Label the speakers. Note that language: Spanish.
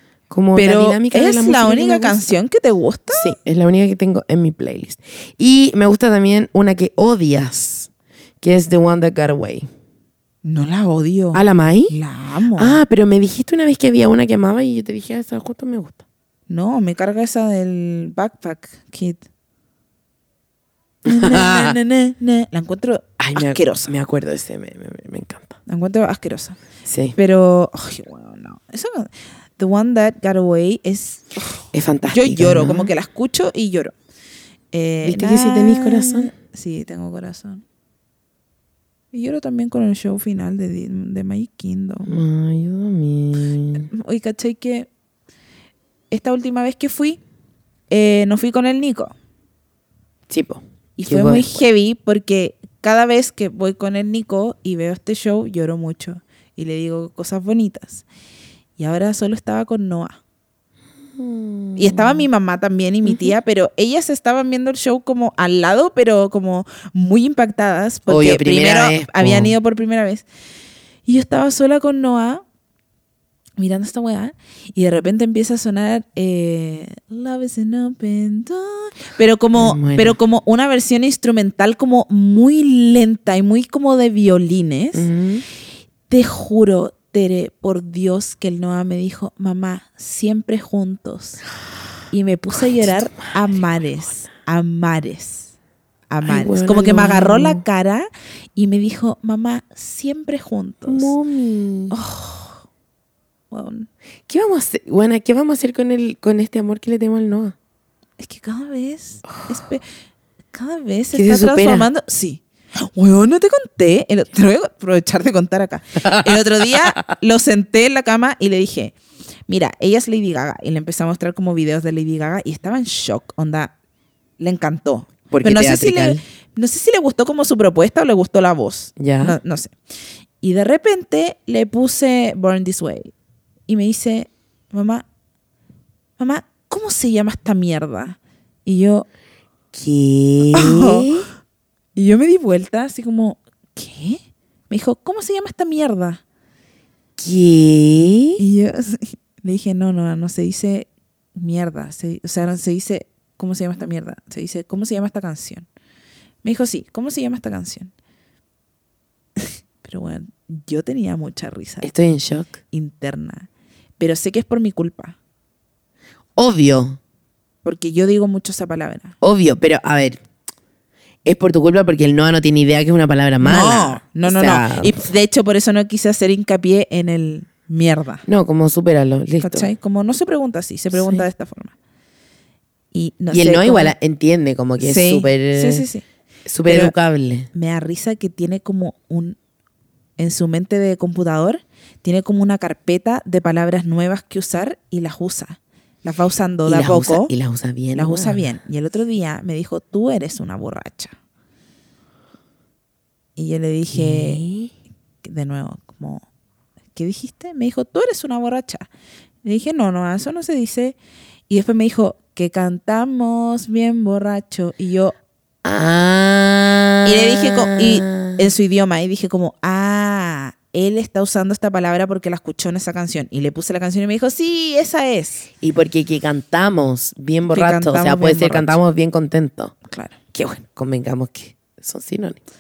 Speaker 1: Como la
Speaker 2: Pero
Speaker 1: dinámica de
Speaker 2: es
Speaker 1: la,
Speaker 2: la,
Speaker 1: música que me
Speaker 2: única
Speaker 1: gusta.
Speaker 2: canción que te gusta.
Speaker 1: Sí, es la única que tengo en mi playlist. Y me gusta también una que odias, que es The One That Got Away.
Speaker 2: No la odio.
Speaker 1: ¿A la Mai?
Speaker 2: La amo.
Speaker 1: Ah, pero me dijiste una vez que había una que amaba y yo te dije, "Ah, esa justo me gusta.
Speaker 2: No, me carga esa del Backpack Kid. La encuentro
Speaker 1: Ay, me, ac-
Speaker 2: asquerosa.
Speaker 1: me acuerdo de ese, me, me- me encanta.
Speaker 2: La encuentro asquerosa.
Speaker 1: Sí,
Speaker 2: Pero, ay, bueno, no. Eso no- The One That Got Away es...
Speaker 1: es
Speaker 2: Yo
Speaker 1: fantástico.
Speaker 2: lloro, como que la escucho y lloro. Eh,
Speaker 1: ¿Viste que sí tenés corazón?
Speaker 2: Sí, tengo corazón. Y lloro también con el show final de, Di- de My Kingdom.
Speaker 1: Ay, yo también.
Speaker 2: Oye, ¿cachai que esta última vez que fui, eh, no fui con el Nico?
Speaker 1: Sí, po.
Speaker 2: Y
Speaker 1: Que
Speaker 2: fue
Speaker 1: voy-
Speaker 2: muy heavy porque cada vez que voy con el Nico y veo este show, lloro mucho y le digo cosas bonitas. Y ahora solo estaba con Noah. Y estaba mi mamá también y mi tía, pero ellas estaban viendo el show como al lado, pero como muy impactadas porque
Speaker 1: Obvio, primera
Speaker 2: primero
Speaker 1: vez, po.
Speaker 2: habían ido por primera vez. Y yo estaba sola con Noah mirando esta weá y de repente empieza a sonar eh, Love is an open door. Pero como,
Speaker 1: Me muero.
Speaker 2: pero como una versión instrumental como muy lenta y muy como de violines.
Speaker 1: Ujú.
Speaker 2: Te juro, Tere, por Dios, que el Noah me dijo, mamá, siempre juntos. Y me puse a llorar a mares, a mares, a mares.
Speaker 1: weona,
Speaker 2: Como que me
Speaker 1: lo
Speaker 2: agarró la
Speaker 1: amo.
Speaker 2: cara y me dijo, mamá, siempre juntos.
Speaker 1: Mommy.
Speaker 2: Weón,
Speaker 1: ¿Qué vamos a hacer? Bueno, ¿qué vamos a hacer con, el, con este amor que le tengo al Noah?
Speaker 2: Es que cada vez, es pe- cada vez se
Speaker 1: Que Ah. se
Speaker 2: está
Speaker 1: supera.
Speaker 2: transformando. Sí. Weón, no te conté. El, te lo voy a aprovechar de contar acá. El otro día lo senté en la cama y le dije, mira, ella es Lady Gaga. Y le empecé a mostrar como videos de Lady Gaga y estaba en shock. Onda, le encantó.
Speaker 1: Porque
Speaker 2: Pero no sé, si
Speaker 1: teatral.
Speaker 2: le, no sé si le gustó como su propuesta o le gustó la voz.
Speaker 1: Ya.
Speaker 2: No, no sé. Y de repente le puse Born This Way. Y me dice, mamá, mamá, ¿cómo se llama esta mierda? Y yo,
Speaker 1: ¿Qué?
Speaker 2: y yo me di vuelta así como, ¿qué? Me dijo, ¿cómo se llama esta mierda?
Speaker 1: ¿Qué?
Speaker 2: Y yo le dije, no, no, no se dice mierda. se- o sea, no se dice, ¿cómo se llama esta mierda? Se dice, ¿cómo se llama esta canción? Me dijo, sí, ¿cómo se llama esta canción? Pero bueno, yo tenía mucha risa
Speaker 1: Estoy en shock.
Speaker 2: interna. Pero sé que es por mi culpa,
Speaker 1: Obvio,
Speaker 2: porque yo digo mucho esa palabra.
Speaker 1: obvio, pero a ver. Es por tu culpa porque el Noah no tiene idea que es una palabra mala.
Speaker 2: No, no,
Speaker 1: O
Speaker 2: no,
Speaker 1: sea,
Speaker 2: no. Y de hecho, por eso no quise hacer hincapié en el mierda.
Speaker 1: No, como supéralo, listo.
Speaker 2: ¿Cachai? Como no se pregunta así, se
Speaker 1: Sí.
Speaker 2: pregunta de esta forma. Y, no
Speaker 1: y el
Speaker 2: sé
Speaker 1: Noah
Speaker 2: cómo-
Speaker 1: igual entiende como que
Speaker 2: Sí,
Speaker 1: es súper
Speaker 2: Sí, sí, sí.
Speaker 1: súper
Speaker 2: Pero-
Speaker 1: educable.
Speaker 2: Me da risa que tiene como un. En su mente de computador, tiene como una carpeta de palabras nuevas que usar y las usa. Las va usando
Speaker 1: y
Speaker 2: de a
Speaker 1: las usa-
Speaker 2: poco.
Speaker 1: y las usa bien.
Speaker 2: las usa
Speaker 1: weón.
Speaker 2: bien. Y el otro día me dijo, tú eres una borracha. Y yo le dije,
Speaker 1: ¿Qué?
Speaker 2: de nuevo, como, ¿qué dijiste? Me dijo, tú eres una borracha. Le dije, no, no, eso no se dice. Y después me dijo, que cantamos bien borracho. Y yo,
Speaker 1: Ah.
Speaker 2: y le dije, co- y en su idioma, y dije como, ah, él está usando esta palabra porque la escuchó en esa canción. Y le puse la canción y me dijo, sí, esa es.
Speaker 1: Y porque que cantamos bien
Speaker 2: Que
Speaker 1: borrachos, o sea,
Speaker 2: cantamos
Speaker 1: puede
Speaker 2: bien
Speaker 1: ser
Speaker 2: borrachos.
Speaker 1: cantamos bien contentos.
Speaker 2: Claro,
Speaker 1: Que bueno, convengamos que son sinónimos.